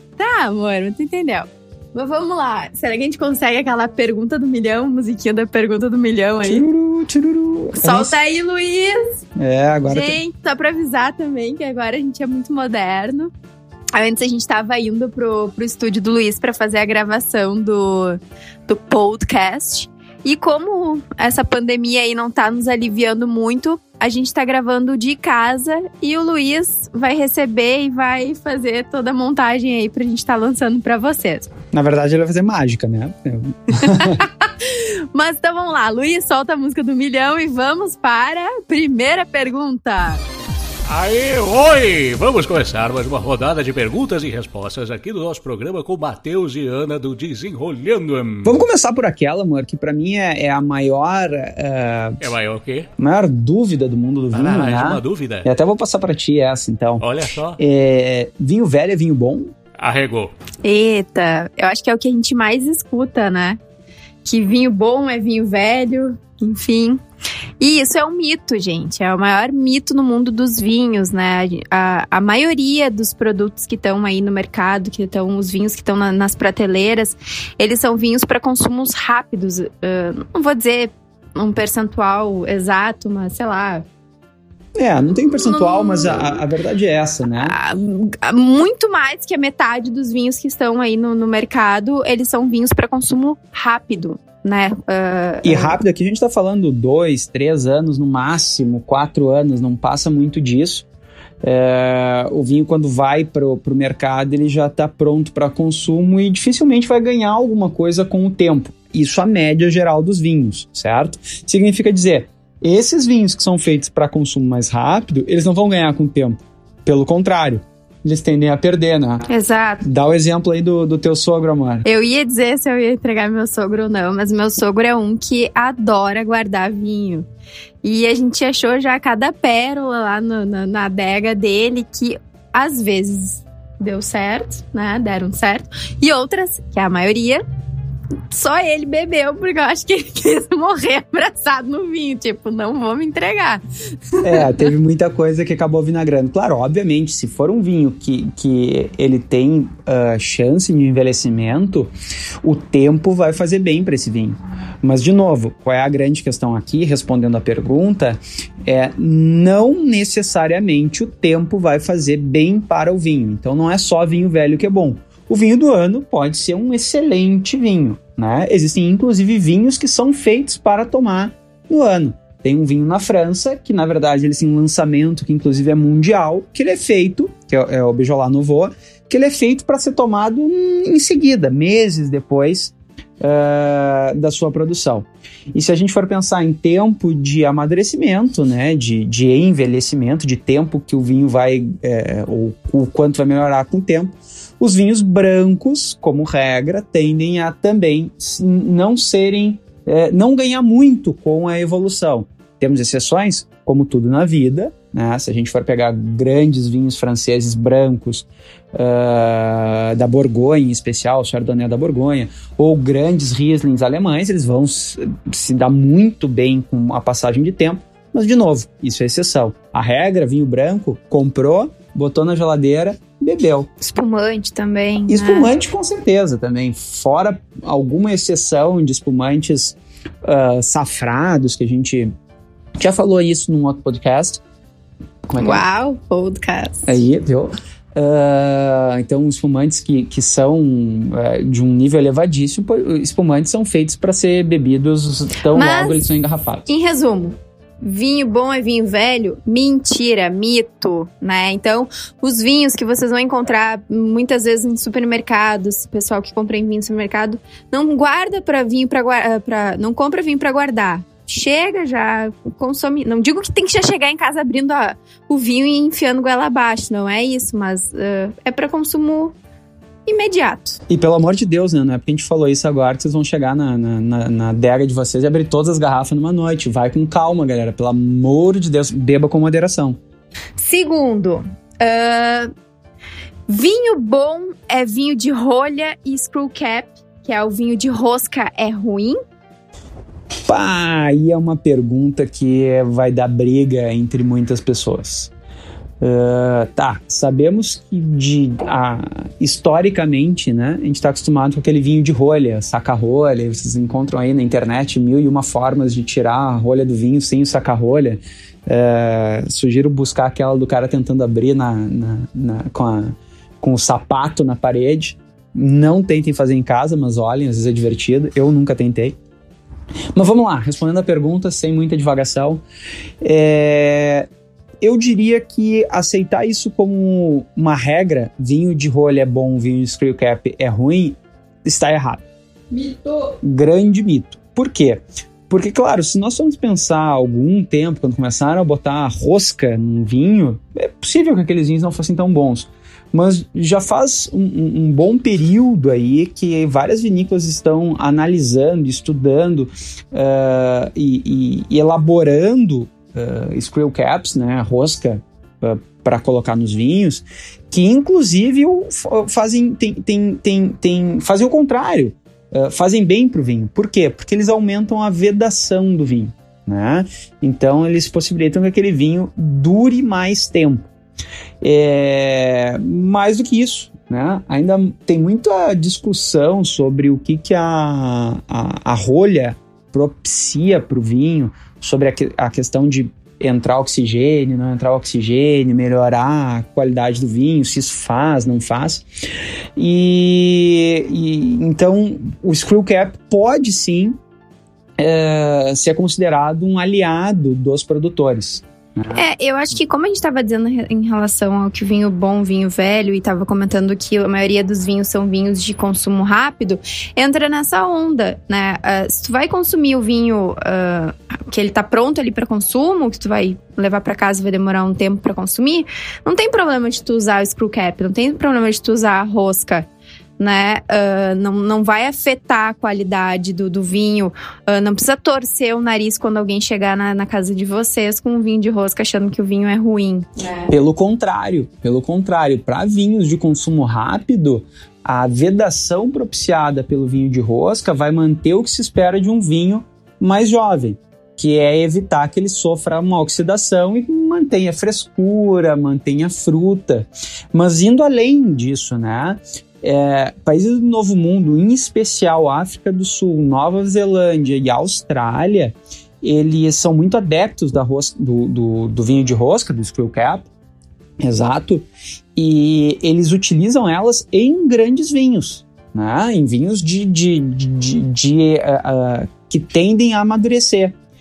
Tá, amor, tu entendeu. Mas vamos lá. Será que a gente consegue aquela pergunta do milhão, musiquinha da pergunta do milhão aí? Tchururu, tchururu. Solta aí, Luiz! É, agora. Gente, tem... só pra avisar também que agora a gente é muito moderno. Antes a gente tava indo pro, pro estúdio do Luiz para fazer a gravação do, do podcast. E como essa pandemia aí não tá nos aliviando muito, a gente tá gravando de casa e o Luiz vai receber e vai fazer toda a montagem aí pra gente estar tá lançando para vocês. Na verdade, ele vai fazer mágica, né? Mas então vamos lá, Luiz, solta a música do milhão e vamos para a primeira pergunta. Aí, oi! Vamos começar mais uma rodada de perguntas e respostas aqui do nosso programa com Matheus e Ana do Desenrolhando. Vamos começar por aquela, amor, que para mim é, é, a maior. Uh, é maior o quê? Maior dúvida do mundo do vinho. Ah, é né? uma dúvida. E até vou passar para ti essa, então. Olha só. É, vinho velho é vinho bom? Arregou. Eita, eu acho que é o que a gente mais escuta, né? Que vinho bom é vinho velho, enfim. E isso é um mito, gente. É o maior mito no mundo dos vinhos, né? A, a maioria dos produtos que estão aí no mercado, que estão os vinhos que estão na, nas prateleiras, eles são vinhos para consumos rápidos. Uh, não vou dizer um percentual exato, mas sei lá, é, não tem percentual, não, mas a, a, verdade é essa, né? Muito mais que a metade dos vinhos que estão aí no, no mercado, eles são vinhos para consumo rápido né? Uh, e rápido aqui a gente está falando dois, três anos no máximo, quatro anos, não passa muito disso. É, o vinho quando vai para o mercado ele já está pronto para consumo e dificilmente vai ganhar alguma coisa com o tempo. Isso a média geral dos vinhos, certo? Significa dizer, Esses vinhos que são feitos para consumo mais rápido, eles não vão ganhar com o tempo. Pelo contrário, eles tendem a perder, né? Exato. Dá o exemplo aí do, do teu sogro, amor. Eu ia dizer se eu ia entregar meu sogro ou não, mas meu sogro é um que adora guardar vinho. E a gente achou já cada pérola lá no, na, na adega dele que às vezes deu certo, né? Deram certo. E outras, que é a maioria, só ele bebeu, porque eu acho que ele quis morrer abraçado no vinho. Tipo, não vou me entregar. É, teve muita coisa que acabou vinagrando. Claro, obviamente, se for um vinho que, que ele tem uh, chance de envelhecimento, o tempo vai fazer bem para esse vinho. Mas, de novo, qual é a grande questão aqui, respondendo a pergunta, é não necessariamente o tempo vai fazer bem para o vinho. Então, não é só vinho velho que é bom. O vinho do ano pode ser um excelente vinho, né? Existem inclusive vinhos que são feitos para tomar no ano. Tem um vinho na França, que na verdade ele tem um lançamento que inclusive é mundial, que ele é feito, que é, é o Beaujolais Nouveau, que ele é feito para ser tomado em seguida, meses depois uh, da sua produção. E se a gente for pensar em tempo de amadurecimento, né, de, de envelhecimento, de tempo que o vinho vai, é, ou o quanto vai melhorar com o tempo, os vinhos brancos, como regra, tendem a também não serem, é, não ganhar muito com a evolução. Temos exceções, como tudo na vida, né? Se a gente for pegar grandes vinhos franceses brancos, uh, da Borgonha em especial, o Chardonnay da Borgonha, ou grandes Rieslings alemães, eles vão se dar muito bem com a passagem de tempo, mas de novo, isso é exceção. A regra, vinho branco, comprou, botou na geladeira, bebeu. Espumante também. Né? Espumante com certeza também. Fora alguma exceção de espumantes uh, safrados, que a gente já falou isso num outro podcast. Como é que é? Uau, é? podcast. Aí, viu? Uh, então, espumantes que, que são uh, de um nível elevadíssimo, espumantes são feitos para ser bebidos tão Mas, logo eles são engarrafados. Em resumo, vinho bom é vinho velho? Mentira, mito, né? Então, os vinhos que vocês vão encontrar muitas vezes em supermercados, pessoal que compra em vinho no supermercado, não guarda para vinho para não compra vinho para guardar. Chega já, consome. Não digo que tem que já chegar em casa abrindo a, o vinho e enfiando goela abaixo, não é isso, mas uh, é para consumo imediato. E pelo amor de Deus, né? Não é porque a gente falou isso agora que vocês vão chegar na, na, na, na adega de vocês e abrir todas as garrafas numa noite. Vai com calma, galera. Pelo amor de Deus, beba com moderação. Segundo, uh, vinho bom é vinho de rolha e screw cap, que é o vinho de rosca, é ruim? Pá, aí é uma pergunta que vai dar briga entre muitas pessoas. Uh, tá, sabemos que de, uh, historicamente, né, a gente está acostumado com aquele vinho de rolha, saca-rolha, vocês encontram aí na internet mil e uma formas de tirar a rolha do vinho sem o saca-rolha. Uh, sugiro buscar aquela do cara tentando abrir na, na, na, com, a, com o sapato na parede. Não tentem fazer em casa, mas olhem, às vezes é divertido. Eu nunca tentei. Mas vamos lá, respondendo a pergunta sem muita divagação. É, eu diria que aceitar isso como uma regra, vinho de rolha é bom, vinho de screw cap é ruim, está errado. Mito! Grande mito. Por quê? Porque, claro, se nós formos pensar algum tempo, quando começaram a botar rosca num vinho, é possível que aqueles vinhos não fossem tão bons. Mas já faz um, um, bom período aí que várias vinícolas estão analisando, estudando uh, e, e, elaborando uh, screw caps, né, rosca uh, para colocar nos vinhos, que inclusive fazem, tem, tem, tem, tem, fazem o contrário, uh, fazem bem para o vinho. Por quê? Porque eles aumentam a vedação do vinho. Né? Então eles possibilitam que aquele vinho dure mais tempo. É, mais do que isso, né? ainda tem muita discussão sobre o que, que a, a, a rolha propicia para o vinho, sobre a, a questão de entrar oxigênio, não entrar oxigênio, melhorar a qualidade do vinho, se isso faz, não faz. E, e então o screw cap pode sim é, ser considerado um aliado dos produtores. É, eu acho que como a gente estava dizendo em relação ao que vinho bom, vinho velho, e estava comentando que a maioria dos vinhos são vinhos de consumo rápido, entra nessa onda, né? Uh, se tu vai consumir o vinho uh, que ele tá pronto ali para consumo, que tu vai levar para casa e vai demorar um tempo para consumir, não tem problema de tu usar o screw cap, não tem problema de tu usar a rosca né? Uh, não, não vai afetar a qualidade do, do vinho. Uh, não precisa torcer o nariz quando alguém chegar na, na, casa de vocês com um vinho de rosca achando que o vinho é ruim. É. Pelo contrário, pelo contrário, para vinhos de consumo rápido, a vedação propiciada pelo vinho de rosca vai manter o que se espera de um vinho mais jovem, que é evitar que ele sofra uma oxidação e mantenha frescura, mantenha fruta. Mas indo além disso, né? É, países do Novo Mundo, em especial África do Sul, Nova Zelândia e Austrália, eles são muito adeptos da rosca, do, do, do vinho de rosca, do Screw Cap, exato, e eles utilizam elas em grandes vinhos, né? em vinhos de, de, de, de, uh, uh, que tendem a amadurecer.